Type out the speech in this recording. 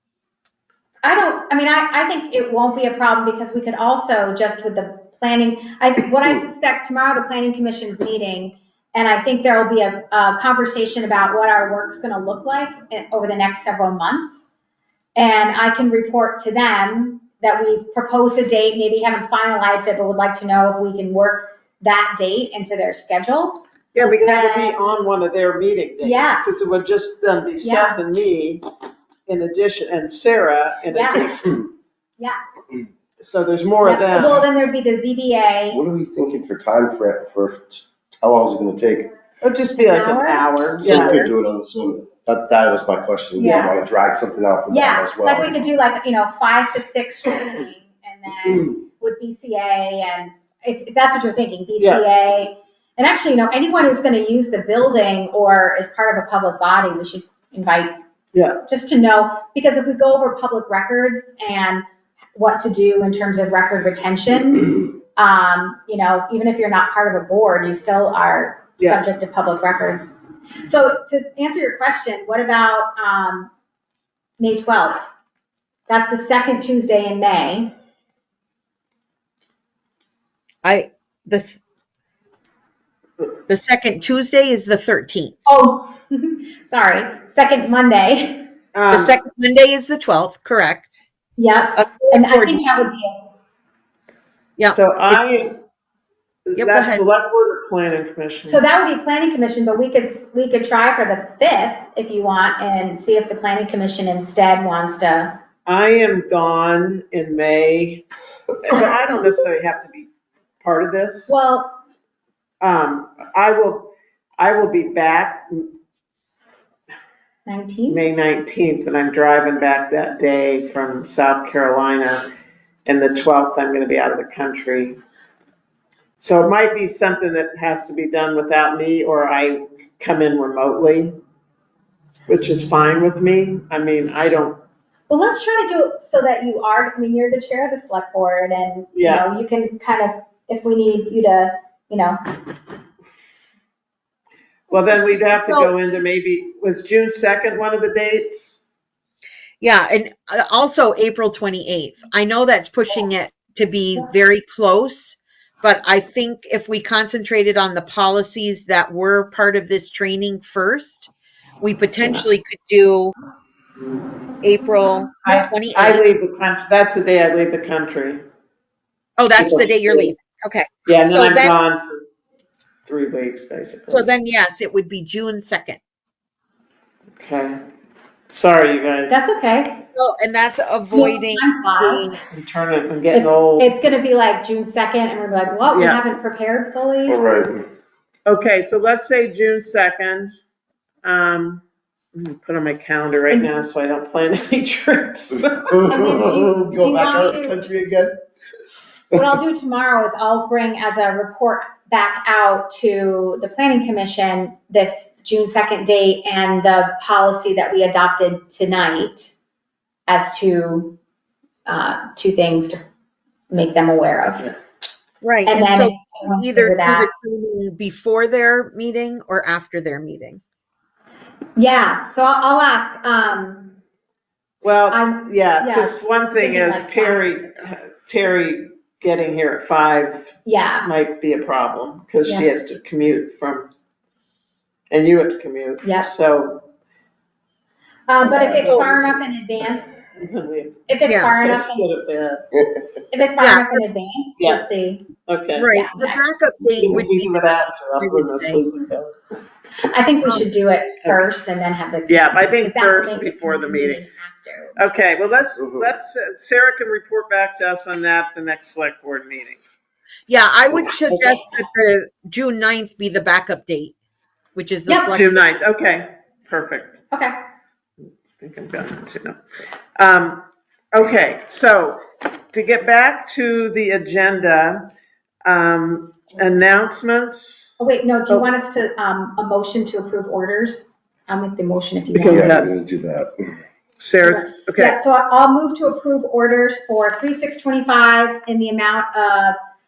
I mean, I, I think it won't be a problem because we could also, just with the planning, I, what I suspect tomorrow, the planning commission's meeting, and I think there will be a, a conversation about what our work's gonna look like in- over the next several months. And I can report to them that we proposed a date, maybe haven't finalized it, but would like to know if we can work that date into their schedule. Yeah, we can have it be on one of their meeting days. Yeah. Because it would just then be Yeah. Seth and me in addition, and Sarah in Yeah. addition. Yeah. So there's more of Well, them. then there'd be the ZBA, What are we thinking for time frame for, how long is it gonna take? It'd just be like an Hour? hour, So yeah. we could do it on the Zoom. That, that was my question. We Yeah. don't wanna drag something out for that yeah, as well. like we could do like, you know, five to six training, and then with BCA and, if, if that's what you're thinking, Yeah. BCA. And actually, you know, anyone who's gonna use the building or is part of a public body, we should invite. Yeah. Just to know, because if we go over public records and what to do in terms of record retention, um, you know, even if you're not part of a board, you still are Yeah. subject to public records. So to answer your question, what about, um, May twelfth? That's the second Tuesday in May. I, this, the second Tuesday is the 13th. Oh, sorry, second Monday. The Um, second Monday is the 12th, correct? Yep. Of And I think accordance. that would be it. Yeah. So I, go that's ahead. select board or planning commission. So that would be planning commission, but we could, we could try for the fifth if you want and see if the planning commission instead wants to. I am gone in May, but I don't necessarily have to be part of this. Well, Um, I will, I will be back nineteenth, May 19th, and I'm driving back that day from South Carolina. And the 12th, I'm gonna be out of the country. So it might be something that has to be done without me, or I come in remotely, which is fine with me. I mean, I don't, well, let's try to do it so that you are, I mean, you're the chair of the select board and, you Yeah. know, you can kind of, if we need you to, you know, well, then we'd have to go into maybe, was June 2nd one of the dates? Yeah, and uh, also April 28th. I know that's pushing it to be very close, but I think if we concentrated on the policies that were part of this training first, we potentially could do April I- 28th. I leave the country, that's the day I leave the country. Oh, that's the day you're leaving. Okay. Yeah, and So then I'm then- gone for three weeks, basically. So then, yes, it would be June 2nd. Okay. Sorry, you guys. that's okay. So, Oh, and that's avoiding Time flies. the, I'm turning, I'm getting old. It's gonna be like June second and we're like, what, we Yeah. haven't prepared fully? All right. Okay, so let's say June 2nd. Um, I'm gonna put on my calendar right now so I don't plan any trips. you- do you Go back want out me of to- the country again? What I'll do tomorrow is I'll bring as a report back out to the planning commission this June second date and the policy that we adopted tonight as to, uh, two things to make them aware of. right, And and so then once we either do do that, the training before their meeting or after their meeting. yeah, so I'll, I'll ask, um, Well, I'm- Um, yeah, yeah, because one thing thinking is like Terry, Terry getting here at five yeah, might be a problem because she Yeah. has to commute from, and you have to commute. Yep. So. um, but if it's far enough in advance, if it's Yeah. far enough, in- Go to bed. if it's far Yeah. enough in advance, Yeah. we'll see. Okay. Right, Yeah. the backup date We would can be, do it after, I'll put my Wednesday. sleeping bag. I think we should do it first and then have the. Yeah, I think Exactly. first before the meeting. After. Okay, well, let's, Mhm. let's, uh, Sarah can report back to us on that the next select board meeting. yeah, I would suggest that the June 9th be the backup date, which is the Yep. select. June ninth, okay, perfect. Okay. I think I'm done too. Um, okay, so to get back to the agenda, um, announcements. Oh, wait, no, do you Oh. want us to, um, a motion to approve orders? I'll make the motion if you Okay. want. Yeah, we're gonna do that. Sarah's, okay, Yeah, so I- I'll move to approve orders for three six twenty-five in the amount of